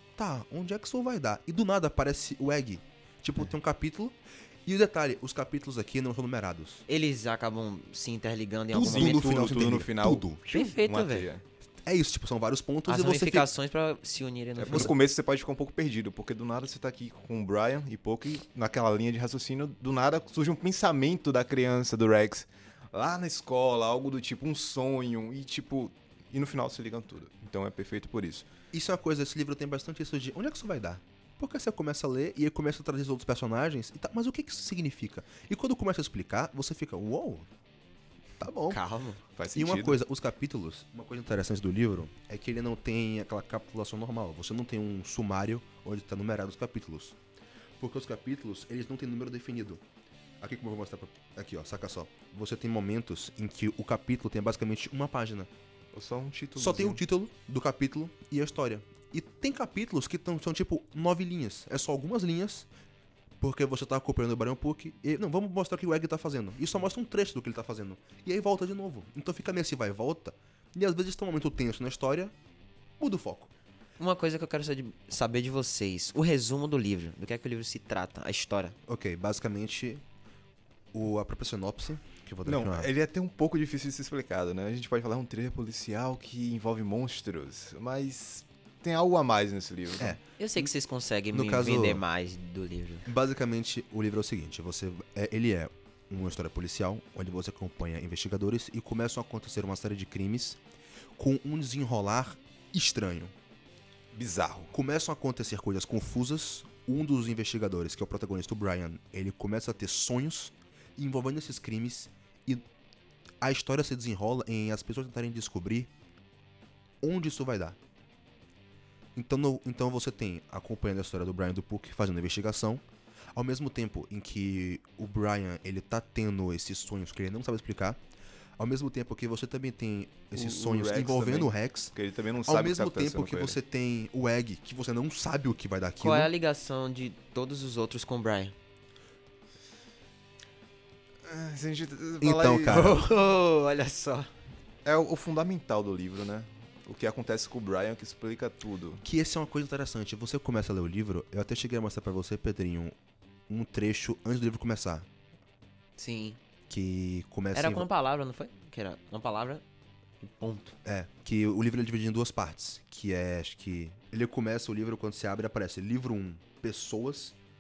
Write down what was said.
Tá, onde é que isso vai dar? E do nada aparece o Egg. Tipo, É. tem um capítulo. E o detalhe, os capítulos aqui não são numerados. Eles acabam se interligando em Tudo algum Tudo, momento. no final, tudo, você tudo no termina. final. Tudo. Perfeito, Uma velho. teia. É isso, tipo, são vários pontos As e você fica. ramificações pra se unirem no É, final. no começo você pode ficar um pouco perdido, porque do nada você tá aqui com o Brian e pouco e naquela linha de raciocínio, do nada surge um pensamento da criança do Rex lá na escola, algo do tipo um sonho e tipo e no final se ligam tudo. Então é perfeito por isso. Isso é uma coisa, esse livro tem bastante isso de onde é que isso vai dar? Porque você começa a ler e aí começa a trazer os outros personagens e tá, mas o que que isso significa? E quando começa a explicar, você fica, uou, tá bom. Calma. Faz E sentido. uma coisa, os capítulos, uma coisa interessante do livro é que ele não tem aquela capitulação normal. Você não tem um sumário onde está numerado os capítulos. Porque os capítulos, eles não têm número definido. Aqui como eu vou mostrar pra... Aqui, ó, saca só. Você tem momentos em que o capítulo tem basicamente uma página. Ou Só um título. Só tem o título do capítulo e a história. E tem capítulos que tão- são tipo nove linhas. É só algumas linhas. Porque você tá acompanhando o Brian Puck e. Não, vamos mostrar o que o Egg tá fazendo. E só mostra um trecho do que ele tá fazendo. E aí volta de novo. Então fica nesse vai e volta. E às vezes tem um momento tenso na história. Muda o foco. Uma coisa que eu quero sa- de- saber de vocês: o resumo do livro. Do que é que o livro se trata? A história. Ok, basicamente. O, a própria sinopse. Que eu vou dar aqui Não, uma- ele é até um pouco difícil de ser explicado, né? A gente pode falar um thriller policial que envolve monstros, mas tem algo a mais nesse livro. É. Eu sei que vocês conseguem No me caso- vender mais do livro. Basicamente, o livro é o seguinte: você é- ele é uma história policial onde você acompanha investigadores e começam a acontecer uma série de crimes com um desenrolar estranho. Bizarro. Começam a acontecer coisas confusas. Um dos investigadores, que é o protagonista, o Brian, ele começa a ter sonhos envolvendo esses crimes e a história se desenrola em as pessoas tentarem descobrir onde isso vai dar. Então, no- então você tem acompanhando a história do Brian do Puck fazendo a investigação, ao mesmo tempo em que o Brian ele tá tendo esses sonhos que ele não sabe explicar, ao mesmo tempo que você também tem esses O- o sonhos Rex envolvendo também. o Rex, Porque ele também não sabe ao o mesmo que tá acontecendo tempo que com ele. você tem o Egg, que você não sabe o que vai dar aquilo. Qual é a ligação de todos os outros com o Brian? Ah, se a gente falar Então, aí- cara. olha só. É o, o fundamental do livro, né? O que acontece com o Brian que explica tudo. Que essa é uma coisa interessante. Você começa a ler o livro, eu até cheguei a mostrar pra você, Pedrinho, um trecho antes do livro começar. Sim. Que começa Era em- com uma palavra, não foi? Que era uma palavra e ponto. É, que o livro ele é dividido em duas partes. Que é, acho que. Ele começa o livro, quando você abre, aparece livro 1, pessoas.